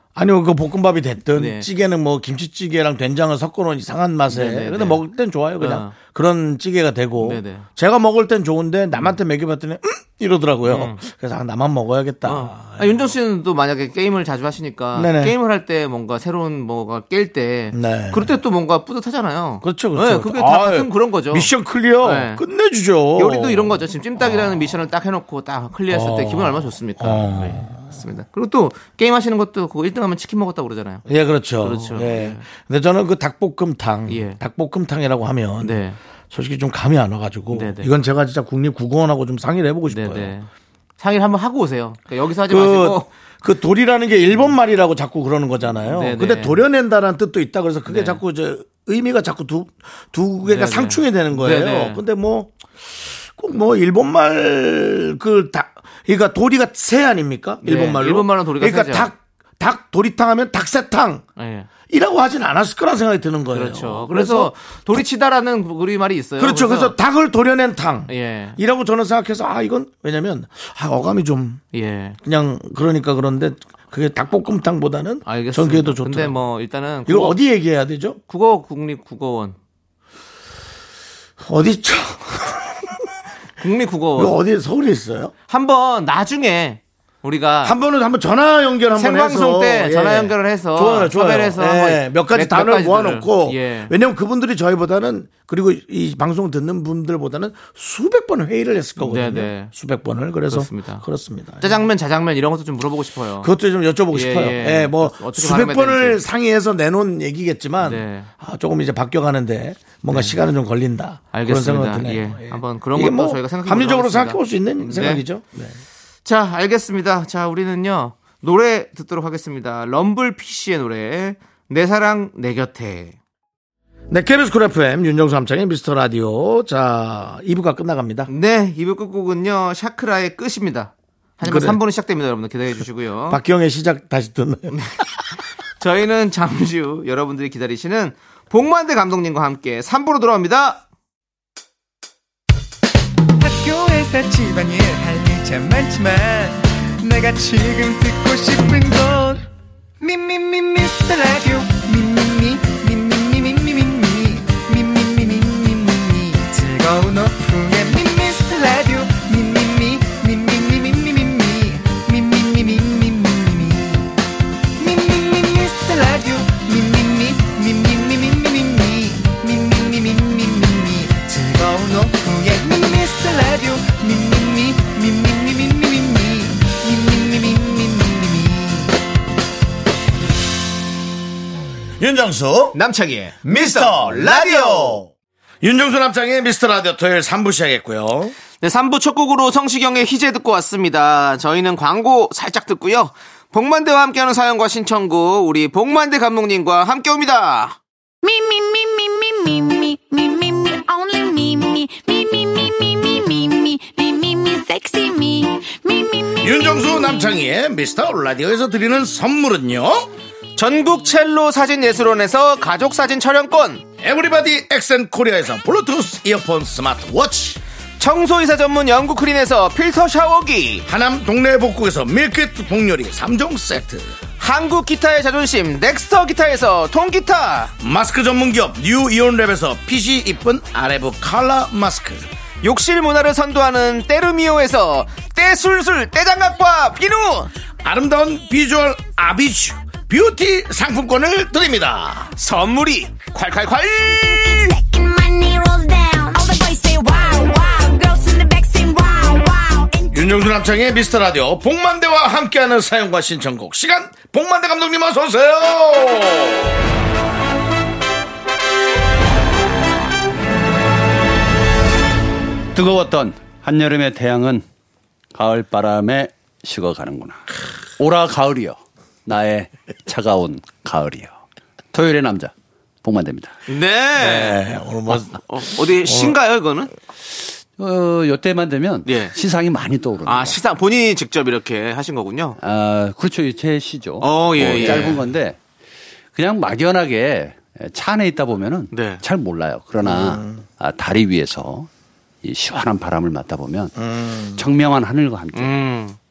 아니요, 그 볶음밥이 됐든 네. 찌개는 뭐 김치찌개랑 된장을 섞어놓은 이상한 맛에 네, 네, 근데 네. 먹을 땐 좋아요, 그냥 어. 그런 찌개가 되고 네, 네. 제가 먹을 땐 좋은데 남한테 먹여봤더니 음? 이러더라고요. 그래서 아, 나만 먹어야겠다. 아, 윤정 씨는 또 만약에 게임을 자주 하시니까 네네. 게임을 할 때 뭔가 새로운 뭐가 깰 때 네. 그럴 때 또 뭔가 뿌듯하잖아요. 그렇죠, 그렇죠. 네, 그게 다 아, 같은 그런 거죠. 미션 클리어 네. 끝내주죠. 요리도 이런 거죠. 지금 찜닭이라는 아. 미션을 딱 해놓고 딱 클리어했을 때 기분 얼마나 좋습니까? 어. 네, 맞습니다. 그리고 또 게임 하시는 것도 그거 1등하면 치킨 먹었다고 그러잖아요. 예, 그렇죠. 그렇죠. 예. 근데 저는 그 닭볶음탕, 예. 닭볶음탕이라고 하면 네, 솔직히 좀 감이 안 와가지고 네, 네. 이건 제가 진짜 국립국어원하고 좀 상의를 해보고 네, 싶어요. 네. 상의를 한번 하고 오세요. 그러니까 여기서 하지 그, 마시고. 그 돌이라는 게 일본 말이라고 자꾸 그러는 거잖아요. 네네. 근데 도려낸다라는 뜻도 있다 그래서 그게 네. 자꾸 이제 의미가 자꾸 두, 두 개가 네네. 상충이 되는 거예요. 네네. 근데 뭐, 꼭 뭐 일본 말, 그 다, 그러니까 도리가 새 아닙니까? 네, 일본 말로. 일본 말은 도리가 그러니까 새죠. 닭, 닭 도리탕 하면 닭새탕. 네. 이라고 하진 않았을 거란 생각이 드는 거예요. 그렇죠. 그래서, 도리치다라는 그 우리말이 있어요. 그렇죠. 그래서, 닭을 도려낸 탕. 예. 이라고 저는 생각해서 아, 이건 왜냐면 아, 어감이 좀 예. 그냥 그러니까 그런데 그게 닭볶음탕보다는 알겠습니다. 전 그게 더 근데 좋더라고요. 뭐 일단은 이걸 국어- 어디 얘기해야 되죠? 국어 국립 국어원 어디 있죠? 국립 이거 국어원 뭐 어디 서울에 있어요? 한번 나중에 우리가 한 번은 한번 전화 연결 한번 해서 아. 생방송 때 예. 전화 연결을 해서 좋아요, 좋아요. 섭외를 해서 예, 한번 몇 가지 몇- 몇 단어를 가지들을. 모아놓고 예. 왜냐면 그분들이 저희보다는 그리고 이 방송 듣는 분들보다는 수백 번 회의를 했을 거거든요. 네, 네. 수백 번을 그래서 그렇습니다. 그렇습니다. 짜장면, 자장면 이런 것도 좀 물어보고 싶어요. 그것도 좀 여쭤보고 예, 싶어요. 예, 예. 뭐 어떻게 수백 발음해야 번을 되는지. 상의해서 내놓은 얘기겠지만 네. 아, 조금 이제 바뀌어가는데 뭔가 시간은 좀 걸린다. 알겠습니다. 그런 생각이 드네요. 예. 한번 그런 이게 것도 저희가 생각해 합리적으로 보도록 하겠습니다. 생각해 볼 수 있는 네. 생각이죠. 네. 자, 알겠습니다. 자, 우리는요 노래 듣도록 하겠습니다. 럼블 피쉬의 노래 내 사랑 내 곁에. 네, 케빈스 쿨 FM 윤정수 함창의 미스터 라디오. 자, 2부가 끝나갑니다. 네, 이부 끝곡은요 샤크라의 끝입니다. 하지만 그래. 3분은 시작됩니다, 여러분들 기다려 주시고요. 박기영의 시작 다시 듣나요? 네. 저희는 잠시 후 여러분들이 기다리시는 복만대 감독님과 함께 3부로 돌아옵니다. 학교에서 집안일 할 일 참 많지만 내가 지금 듣고 싶은 건 미미미 미스터 라디오 미미미 미미미 미미미 미미미 미미미 즐거운 오후에 미미스터 라디오 미미미 미미미 미미미 미미미 미미미 미미미 윤정수 남창희의 미스터 라디오. 윤정수 남창의 미스터 라디오 토요일 3부 시작했고요. 네, 3부 첫 곡으로 성시경의 희재 듣고 왔습니다. 저희는 광고 살짝 듣고요. 복만대와 함께하는 사연과 신청곡 우리 복만대 감독님과 함께 옵니다. Me, me, me, me, me, me, me, me, me, me, only me, me, me, me, me, me, me, me, me, me, me, me, sexy me, me, me, me. 윤정수 남창희의 미스터 라디오에서 드리는 선물은요. 전국 첼로 사진 예술원에서 가족 사진 촬영권, 에브리바디 엑센 코리아에서 블루투스 이어폰 스마트워치. 청소 이사 전문 영국 크린에서 필터 샤워기, 하남 동네 복국에서 밀키트 복요리 3종 세트. 한국 기타의 자존심 넥스터 기타에서 통기타, 마스크 전문 기업 뉴 이온랩에서 핏이 이쁜 아레브 칼라 마스크. 욕실 문화를 선도하는 때르미오에서 때술술 때장갑과 비누 아름다운 비주얼 아비쥬 뷰티 상품권을 드립니다. 선물이 콸콸콸 Second money rolls down. All the boys say wow, wow. Girls in the back say wow, wow. And 윤정수 남창의 미스터 라디오 복만대와 함께하는 사연과 신청곡 시간 복만대 감독님 어서 오세요. 뜨거웠던 한여름의 태양은 가을 바람에 식어가는구나. 오라 가을이여. 나의 차가운 가을이여. 토요일의 남자 복만대입니다. 네, 어, 어디 신가요 이거는? 어, 요때만 되면 예. 시상이 많이 떠오르는 아 아, 시사 본인이 직접 이렇게 하신 거군요 아, 그렇죠. 이제 시죠. 뭐 어, 예, 예. 짧은 건데 그냥 막연하게 차 안에 있다 보면은 네. 음. 잘 몰라요. 그러나 아, 다리 위에서 이 시원한 바람을 맞다 보면 청명한 하늘과 함께 음,